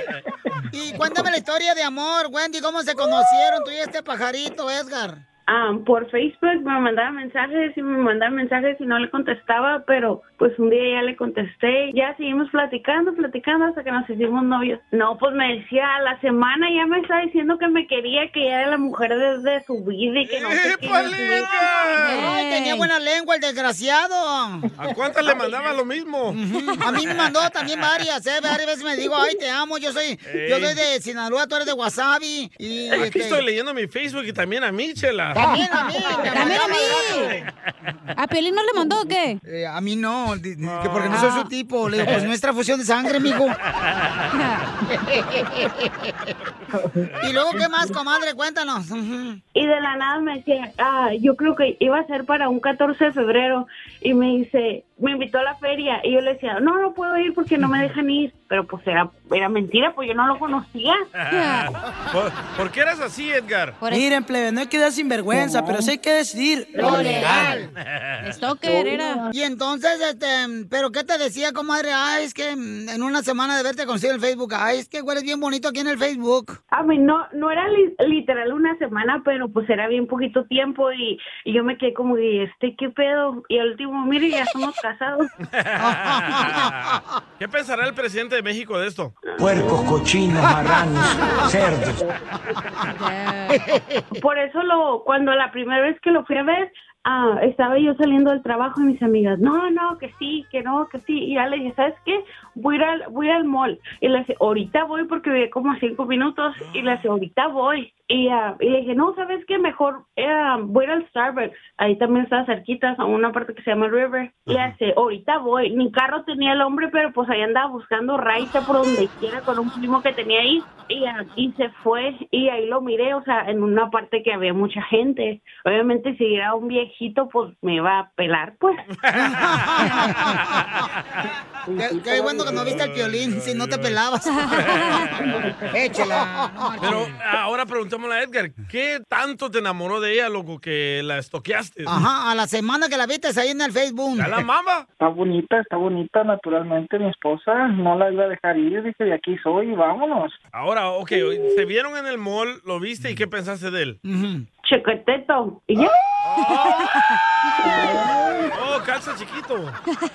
Y cuéntame la historia de amor, Wendy, ¿cómo se conocieron tú y este pajarito, Edgar? Ah, por Facebook me mandaba mensajes y me mandaba mensajes y no le contestaba, pero pues un día ya le contesté. y Ya seguimos platicando, platicando hasta que nos hicimos novios. No, pues me decía, a la semana ya me está diciendo que me quería, que ya era la mujer desde su vida y que no sé qué. no sé qué. Ay, tenía buena lengua el desgraciado. ¿A cuántas le mandaba lo mismo? A mí me mandó también varias, ¿eh? Varias veces me digo, ay, te amo, yo soy, yo Ey. soy de Sinaloa, tú eres de Wasabi. Y, Aquí este, estoy leyendo mi Facebook y también a mí, chela. También a mí. También a mí. ¿A Piolín no le mandó o qué? Ah. Eh, a mí no, di- di- que porque no soy su tipo. Le digo, pues nuestra fusión de sangre, mijo. ¿Y luego qué más, comadre? Cuéntanos. Y de la nada me decía, ah, yo creo que iba a ser para un 14 de febrero. Y me dice, me invitó a la feria. Y yo le decía, no, no puedo ir porque no me dejan ir. Pero pues era, era mentira, pues yo no lo conocía. ¿Por, por qué eras así, Edgar? Miren, plebe, no hay que dar sinvergüenza, pero sí hay que decidir Lo legal. Stalker era. Y entonces, este, ¿pero qué te decía, comadre? Ay, es que mm, en una semana de verte conocido en el Facebook. Ay, es que eres bien bonito aquí en el Facebook. A mí no, no era li- literal una semana, pero pues era bien poquito tiempo. Y, y yo me quedé como, ¿y este qué pedo? Y al último, mire, ya somos casados. ¿Qué pensará el presidente de México de esto? Puercos, cochinos, marranos, cerdos. Por eso lo, cuando la primera vez que lo fui a ver, ah, estaba yo saliendo del trabajo y mis amigas, no, no, que sí, que no, que sí. Y ya le dije, ¿sabes qué? Voy a ir al, voy a ir al mall. Y le dije, ahorita voy porque voy como a cinco minutos. Y le dije, ahorita voy. Y, ah, y le dije, no, ¿sabes qué? Mejor eh, voy a ir al Starbucks. Ahí también estaba cerquitas a una parte que se llama River. Le hace, ahorita voy. Ni carro tenía el hombre, pero pues ahí andaba buscando raita por donde quiera con un primo que tenía ahí. Y, ah, y se fue. Y ahí lo miré, o sea, en una parte que había mucha gente. Obviamente, si era un viejito, pues me iba a pelar, pues. Qué, qué bueno que no viste al piolín, si no te pelabas. Échela. no marches. Pero ahora preguntémosle a Edgar, ¿qué tanto te enamoró de ella, loco, que la estoqueaste? Ajá, a la semana que la viste ahí en el Facebook. ¿Ya la mama? Está bonita, está bonita, naturalmente, mi esposa. No la iba a dejar ir, dije, de aquí soy, vámonos. Ahora, ok, te vieron en el mall, lo viste y qué pensaste de él. Ah, Chequeteto. ¿Y ya? Oh, calza chiquito.